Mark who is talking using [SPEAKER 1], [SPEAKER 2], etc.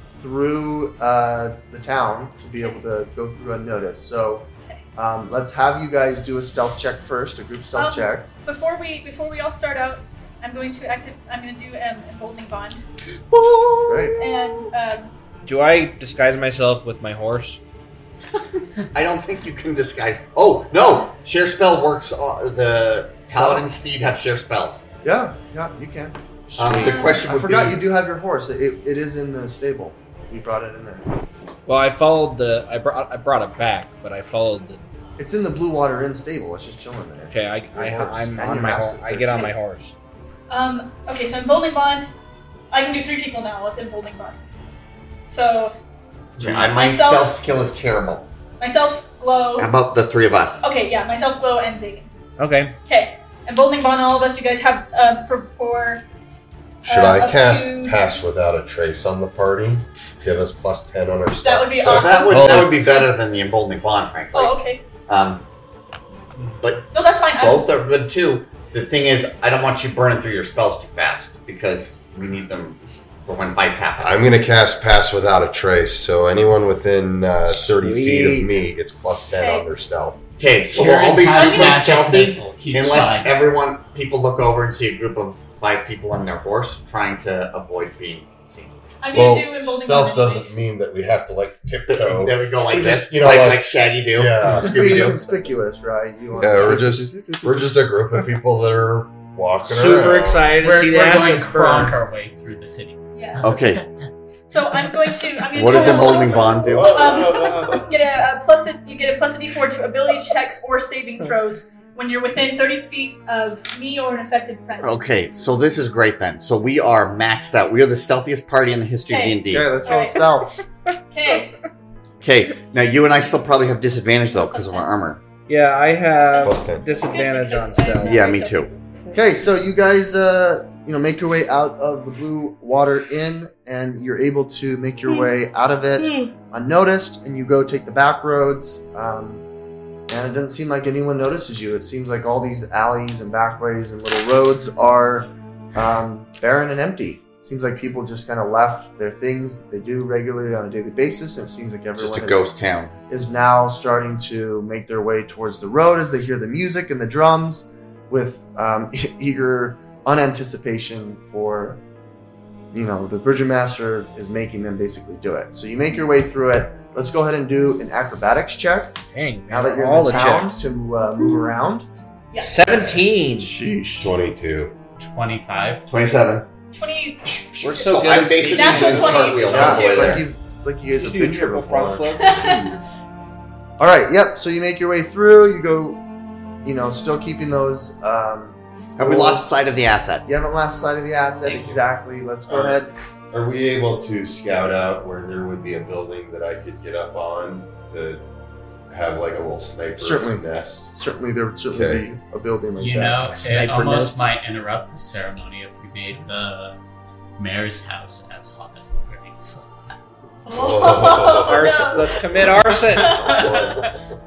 [SPEAKER 1] through uh, the town to be able to go through unnoticed. So um, let's have you guys do a stealth check first, a group stealth
[SPEAKER 2] Um,
[SPEAKER 1] check.
[SPEAKER 2] Before we before we all start out, I'm going to active. I'm going to do um, emboldening bond
[SPEAKER 1] Right?
[SPEAKER 2] and um,
[SPEAKER 3] Do I disguise myself with my horse?
[SPEAKER 4] I don't think you can disguise. Oh no, share spell works. On, the paladin steed have share spells.
[SPEAKER 1] Yeah, yeah, you can.
[SPEAKER 4] Um, the
[SPEAKER 2] Sweet.
[SPEAKER 4] question
[SPEAKER 1] I
[SPEAKER 4] would
[SPEAKER 1] forgot
[SPEAKER 4] be,
[SPEAKER 1] you do have your horse. It, it, it is in the stable. We brought it in there.
[SPEAKER 3] Well, I followed the. I brought. I brought it back, but I followed the.
[SPEAKER 1] It's in the Blue Water Inn stable. It's just chilling there.
[SPEAKER 3] Okay, I. I
[SPEAKER 1] Your horse.
[SPEAKER 3] I'm
[SPEAKER 1] And
[SPEAKER 3] on
[SPEAKER 1] your
[SPEAKER 3] my.
[SPEAKER 1] mastiff
[SPEAKER 3] Ho- I get on my
[SPEAKER 2] too.
[SPEAKER 3] horse.
[SPEAKER 2] um. Okay. So emboldening bond. I can do three people now with emboldening bond. So
[SPEAKER 4] Yeah, I- my
[SPEAKER 2] Myself-
[SPEAKER 4] stealth skill is terrible.
[SPEAKER 2] myself, glow.
[SPEAKER 4] How about the three of us?
[SPEAKER 2] Okay. Yeah. Myself, glow, and Zig.
[SPEAKER 3] Okay.
[SPEAKER 2] Okay. Emboldening bond. All of us. You guys have um, for for.
[SPEAKER 5] Should
[SPEAKER 2] Uh,
[SPEAKER 5] I
[SPEAKER 2] up
[SPEAKER 5] cast
[SPEAKER 2] to-
[SPEAKER 5] pass without a trace on the party? Give us plus ten on our stuff.
[SPEAKER 2] would be
[SPEAKER 4] So that would
[SPEAKER 3] Oh.
[SPEAKER 4] that would be better than the emboldening bond, frankly.
[SPEAKER 2] Oh. Okay.
[SPEAKER 4] Um, but
[SPEAKER 2] No, that's fine. I'm,
[SPEAKER 4] both are good too. The thing is, I don't want you burning through your spells too fast because we need them for when fights happen.
[SPEAKER 5] I'm gonna cast pass without a trace, so anyone within uh, thirty feet
[SPEAKER 3] Sweet.
[SPEAKER 5] of me gets plus ten
[SPEAKER 2] Okay.
[SPEAKER 5] on their stealth.
[SPEAKER 4] Okay, so we'll all be
[SPEAKER 2] has
[SPEAKER 4] super
[SPEAKER 2] magic
[SPEAKER 4] stealthy.
[SPEAKER 6] He's
[SPEAKER 4] Unless
[SPEAKER 6] fine.
[SPEAKER 4] everyone, people look over and see a group of five people on their horse trying to avoid being seen.
[SPEAKER 2] I'm
[SPEAKER 5] Well,
[SPEAKER 2] gonna do emboldening
[SPEAKER 5] stealth
[SPEAKER 2] bond. anyway.
[SPEAKER 5] doesn't mean that we have to like tiptoe.
[SPEAKER 4] There we go, like
[SPEAKER 5] We just-
[SPEAKER 4] this,
[SPEAKER 5] you know,
[SPEAKER 4] like,
[SPEAKER 5] like-
[SPEAKER 4] like, Shaggy do.
[SPEAKER 5] Yeah.
[SPEAKER 4] Scooby
[SPEAKER 1] Being
[SPEAKER 4] Doo.
[SPEAKER 1] conspicuous, right? You want-
[SPEAKER 5] Yeah, we're just- We're just a group of people that are walking
[SPEAKER 3] Super
[SPEAKER 5] around.
[SPEAKER 3] excited to
[SPEAKER 6] we're,
[SPEAKER 3] see the
[SPEAKER 6] we're going
[SPEAKER 3] assets
[SPEAKER 6] to cronk
[SPEAKER 3] burn.
[SPEAKER 6] our way through the city.
[SPEAKER 2] Yeah.
[SPEAKER 4] Okay,
[SPEAKER 2] So I'm going to. I'm gonna
[SPEAKER 4] what
[SPEAKER 2] do
[SPEAKER 4] does emboldening bond do?
[SPEAKER 2] Um, get a, a plus a, you get a plus a d4 to ability checks or saving throws when you're within 30 feet of me or an affected friend.
[SPEAKER 4] Okay, so this is great then. So we are maxed out. We are the stealthiest party in the history
[SPEAKER 2] Okay.
[SPEAKER 4] of D&D.
[SPEAKER 1] Okay, let's roll
[SPEAKER 2] Alright.
[SPEAKER 1] stealth.
[SPEAKER 2] Okay.
[SPEAKER 4] Okay, now you and I still probably have disadvantage though because of our armor.
[SPEAKER 3] Yeah, I have
[SPEAKER 5] Plus ten.
[SPEAKER 3] disadvantage on stealth.
[SPEAKER 4] Yeah, me too.
[SPEAKER 1] Okay, so you guys, uh, you know, make your way out of the Blue Water Inn, and you're able to make your way out of it.
[SPEAKER 2] Hmm.
[SPEAKER 1] unnoticed and you go take the back roads um, and it doesn't seem like anyone notices you it seems like all these alleys and back ways and little roads are um, barren and empty seems like people just kind of left their things that they do regularly on a daily basis and it seems like everyone
[SPEAKER 4] Just a
[SPEAKER 1] is,
[SPEAKER 4] ghost town.
[SPEAKER 1] is now starting to make their way towards the road as they hear the music and the drums with um, eager unanticipation for you know the burgomaster is making them basically do it so you make your way through it let's go ahead and do an acrobatics check
[SPEAKER 3] Dang,
[SPEAKER 1] now that you're
[SPEAKER 3] all
[SPEAKER 1] in the,
[SPEAKER 3] the
[SPEAKER 1] town
[SPEAKER 3] checks.
[SPEAKER 1] to uh, move around
[SPEAKER 2] Yeah.
[SPEAKER 3] Seventeen.
[SPEAKER 1] sheesh
[SPEAKER 5] Twenty-two.
[SPEAKER 6] 25.
[SPEAKER 4] 27.
[SPEAKER 2] 20.
[SPEAKER 3] We're so, good.
[SPEAKER 4] I'm
[SPEAKER 3] at sneaking
[SPEAKER 4] basically
[SPEAKER 2] Natural
[SPEAKER 4] doing
[SPEAKER 2] 20.
[SPEAKER 4] cartwheels all the
[SPEAKER 1] Yeah,
[SPEAKER 4] way
[SPEAKER 1] it's
[SPEAKER 2] Halfway
[SPEAKER 1] like
[SPEAKER 4] there.
[SPEAKER 1] you it's like you guys
[SPEAKER 3] You
[SPEAKER 1] have
[SPEAKER 3] do
[SPEAKER 1] been here
[SPEAKER 3] triple front
[SPEAKER 1] before.
[SPEAKER 3] flip.
[SPEAKER 7] Jeez.
[SPEAKER 1] All right. Yep. So you make your way through. You go. You know, still keeping those. Um,
[SPEAKER 4] Have we lost sight of the asset?
[SPEAKER 1] you haven't lost sight of the asset
[SPEAKER 4] Thank you.
[SPEAKER 1] exactly. Let's go
[SPEAKER 5] All right.
[SPEAKER 1] ahead.
[SPEAKER 5] Are we able to scout out where there would be a building that I could get up on to have like a little sniper
[SPEAKER 1] Certainly.
[SPEAKER 5] nest?
[SPEAKER 1] Certainly, there would certainly
[SPEAKER 5] Okay.
[SPEAKER 1] be a building like
[SPEAKER 6] You
[SPEAKER 1] that.
[SPEAKER 6] know, it
[SPEAKER 3] Sniper
[SPEAKER 6] almost
[SPEAKER 3] nest.
[SPEAKER 6] might interrupt the ceremony if we made the mayor's house as hot as the graves.
[SPEAKER 5] Oh,
[SPEAKER 3] arson. Let's commit arson.